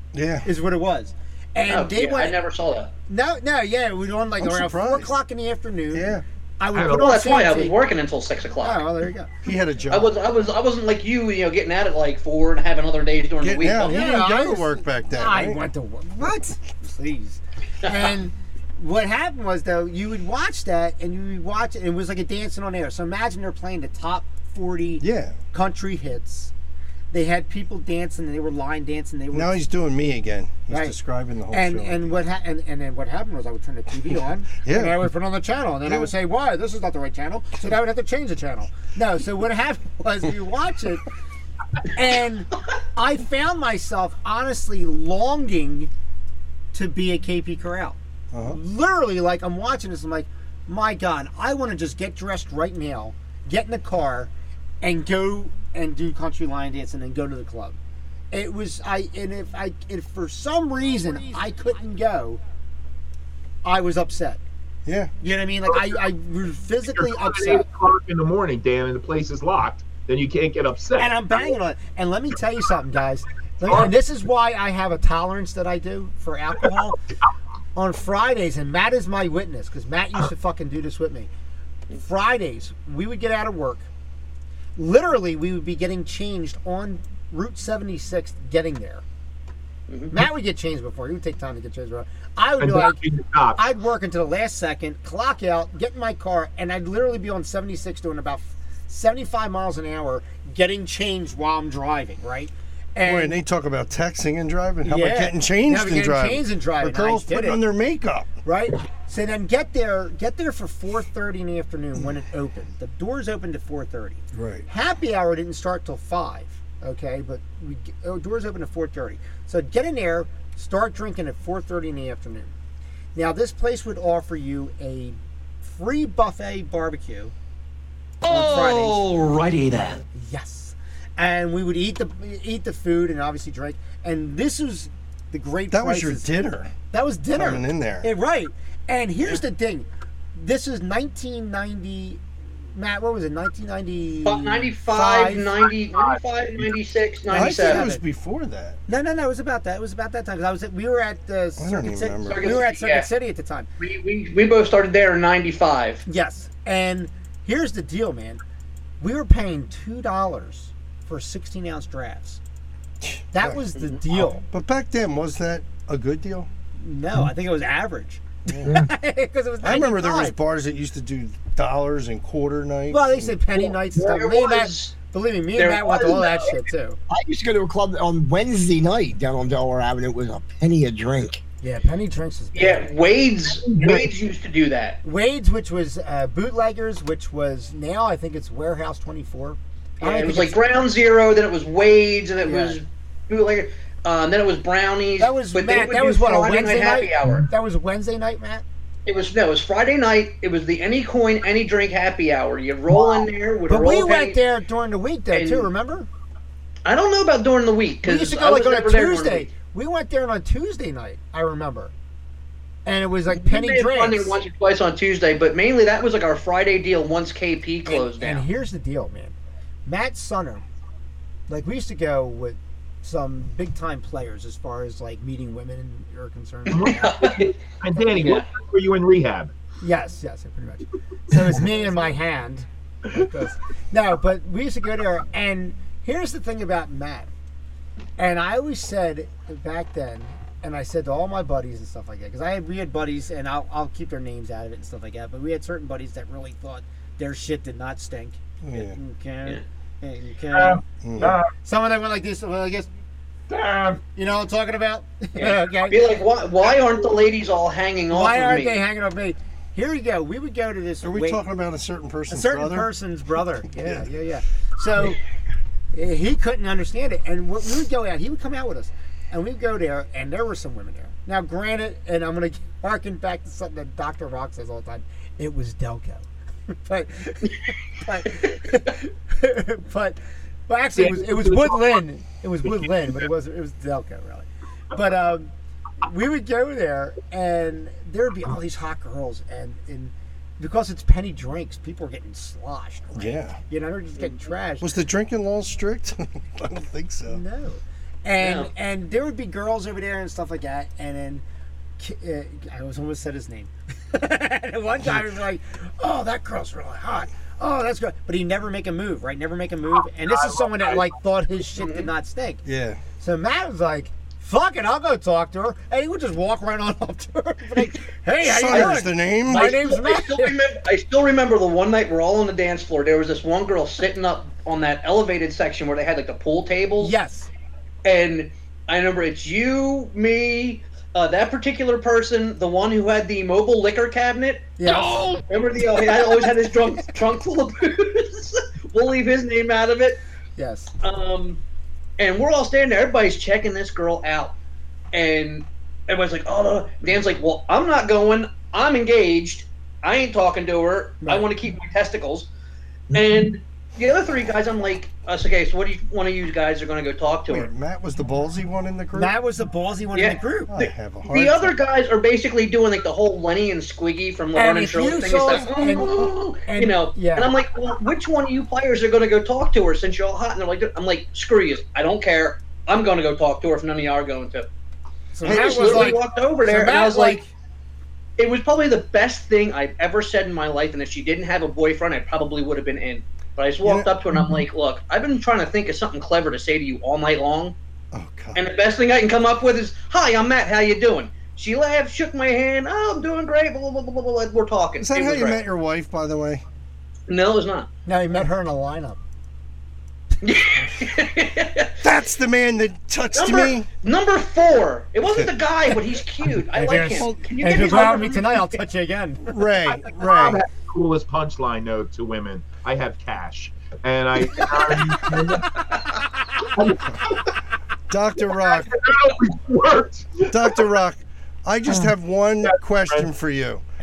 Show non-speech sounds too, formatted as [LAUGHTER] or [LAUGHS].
yeah. is what it was. And Oh, they yeah, went I never saw that. no, no, yeah, we were on like I'm around four surprised. o'clock in the afternoon. Yeah. I would I put don't- Well, on that's why I CMT. was working until six o'clock. Oh, well, there you go. He had a I job. was I was I wasn't like you, you know, getting out at like four and having other days during the Getting week. out. You Yeah, didn't I go was- to work back then. I right? went to work. What? [LAUGHS] Please. And what happened was though, you would watch that, and you would watch it, and it was like a dancing on air. So imagine they're playing the top forty Yeah. country hits. They had people dancing, and they were line dancing. They were Now he's doing me again. He's Right. describing the whole and show. and what ha- and, and then what happened was I would turn the TV [LAUGHS] on, Yeah. and I would put on the channel, and then I would say, "Why this is not the right channel?" So then I would have to change the channel. No, so what [LAUGHS] happened was you watch it, and I found myself honestly longing to be a KP Corral. Uh-huh. Literally, like I'm watching this, I'm like, "My God, I want to just get dressed right now, get in the car, and go and do country line dance, and then go to the club." It was I, and if I, if for some reason I couldn't go, I was upset. yeah. You know what I mean? Like I, I was physically You're at eight upset, o'clock in the morning, Dan, and the place is locked. Then you can't get [LAUGHS] upset. and I'm banging on it. And let me tell you something, guys. Let me- and this is why I have a tolerance that I do for alcohol on Fridays, and Matt is my witness because Matt used to fucking do this with me. Fridays, we would get out of work. Literally, we would be getting changed on Route 76 getting there. Matt would get changed before. He would take time to get changed. Before. I would And be like, that being the cops. I'd work until the last second, clock out, get in my car, and I'd literally be on 76 doing about 75 miles an hour, getting changed while I'm driving, right? Boy, and they talk about texting and driving. How about Yeah. getting changed How about and getting driving? changed and driving. Or girls I did putting it. on their makeup. right? So then get there, get there for 4:30 in the afternoon when it opened. The doors opened at 4:30. Right. Happy hour didn't start till five. Okay, but we oh, doors open at 4:30. So get in there, start drinking at 4:30 in the afternoon. Now this place would offer you a free buffet barbecue on Fridays. Alrighty then. Yes. And we would eat the eat the food and obviously drink. And this was the great That was your prices. dinner. That was dinner. Coming in there. Yeah, right. And here's the thing. This is 1990. Matt, what was it? 1990. About 95, Five. 90, 95, 96, I think it 97. was before that. No, no, no. It was about that. It was about that time. 'Cause I was. At, we were at the. I don't Circuit even City. remember. We were at Circuit Yeah. City at the time. We, we, we both started there in 95. Yes. And here's the deal, man. We were paying two dollars for 16 ounce drafts. That was the deal. But back then, was that a good deal? No, I think it was average. [LAUGHS] Because it was. I remember there was 95. bars that used to do dollars and quarter nights. Well, they said penny nights and stuff. There Me and Matt, was- believe me, me and there Matt went to all was that no- shit too. I used to go to a club on Wednesday night down on Delaware Avenue. It was a penny a drink. Yeah, penny drinks is. Yeah, Wade's Wade's used to do that. Wade's, which was uh, bootleggers, which was now I think it's Warehouse 24. I don't it was think like it's- Ground Zero, then it was Wade's, and it Yeah. was bootlegger. Um, then it was Brownies. that was but they Matt. would That do was what a Friday Wednesday night. happy hour. That was Wednesday night, Matt. It was no, it was Friday night. It was the any coin, any drink happy hour. You roll in there with a But roll we of went pennies. there during the week though too. And- Remember? I don't know about during the week We because used to go like on a Tuesday. We went there on a Tuesday night. I remember, and it was like penny Gone there drinks. once or twice on Tuesday, but mainly that was like our Friday deal once KP closed and, and down. [LAUGHS] here's the deal, man. Matt Sunner, like we used to go with some big time players as far as like meeting women are concerned. And Danny, what time were you in rehab? yes, yes, pretty much. So it's me and my hand. like this. No, but we used to go there, and here's the thing about Matt. And I always said back then, and I said to all my buddies and stuff like that, because I had, we had buddies, and I'll, I'll keep their names out of it and stuff like that. But we had certain buddies that really thought their shit did not stink. Yeah. Okay. Okay. Yeah. Mm. Uh, Some of them Um, went like this. Well, I guess Damn. you know what I'm talking about. Yeah. [LAUGHS] okay. Be like, why, why aren't the ladies all hanging off Why of aren't me? they hanging on me? Here you go. We would go to this. Are we wait- talking about a certain a person's certain brother? person's [LAUGHS] brother? Yeah, Yeah. yeah, yeah. So eh, he couldn't understand it, and what we would go out. He would come out with us, and we'd go there, and there were some women there. Now, granted, and I'm gonna [LAUGHS] harken back to something that Doctor Rock says all the time. It was Delco, but but [LAUGHS] but well, actually, it was it was Woodland. It was Woodland, but it was it was Delco really. But um, we would go there, and there would be all these hot girls, and and because it's penny drinks, people are getting sloshed. right? Yeah. You know, they're just getting trashed. Was the drinking law strict? [LAUGHS] I don't think so. No. And No. and there would be girls over there and stuff like that. And then ki- uh, I was almost said his name. [LAUGHS] and one guy was like, "Oh, that girl's really hot. Oh, that's good." But he never make a move, right? Never make a move. And this is someone that like thought his shit Mm-hmm. did not stink. Yeah. So Matt was like. Fuck it, I'll go talk to her. And he would just walk right on [LAUGHS] up to her. Like, hey, how you Sunner's doing? the name. My name's I Matt. still, remember, I still remember the one night we're all on the dance floor. There was this one girl sitting up on that elevated section where they had like the pool tables. Yes. And I remember it's you, me, uh, that particular person, the one who had the mobile liquor cabinet. Yes. Remember the? Uh, he had- always had his drunk trunk full of booze. [LAUGHS] we'll leave his name out of it. Yes. Um, and we're all standing there. Everybody's checking this girl out, and everybody's like, "Oh no!" Dan's like, "Well, I'm not going. I'm engaged. I ain't talking to her. I Right. want to keep my testicles." And the other three guys, I'm like, "Us okay? So what do you one of you guys are going to go talk to Wait, her?" Matt was the ballsy one in the group. Matt was the ballsy one Yeah. in the group. I have a hard The other time. guys are basically doing like the whole Lenny and Squiggy from Laverne And and if Shirley you thing. saw- it's like, and- "Oh," and- [GASPS] you know, yeah. and I'm like, well, which one of you players are going to go talk to her since you're all hot? And they're like, I'm like, screw you, I don't care. I'm going to go talk to her if none of y'all are going to. So I Matt just was literally like, walked over so there, and I Matt was like, it was probably the best thing I've ever said in my life. And if she didn't have a boyfriend, I probably would have been in. But I just walked Yeah. up to her and I'm like, look, I've been trying to think of something clever to say to you all night long, Oh god. and the best thing I can come up with is, "Hi, I'm Matt. How you doing?" She laughed, shook my hand. Oh, I'm doing great. Blah blah blah blah blah. blah. We're talking. Is that It how was you great. met your wife, by the way? No, it's not. no, he met her in a lineup. That's the man that touched number [LAUGHS] me. number four. It wasn't the guy, but he's cute. I Hey, like there's- him. Can you And give if you me ground some? me tonight, I'll touch you again. Ray, Bob Ray. has the coolest punchline though to women. I have cash, and I. Dr. Rock. it [LAUGHS] worked. Dr. Rock, I just have one question for you.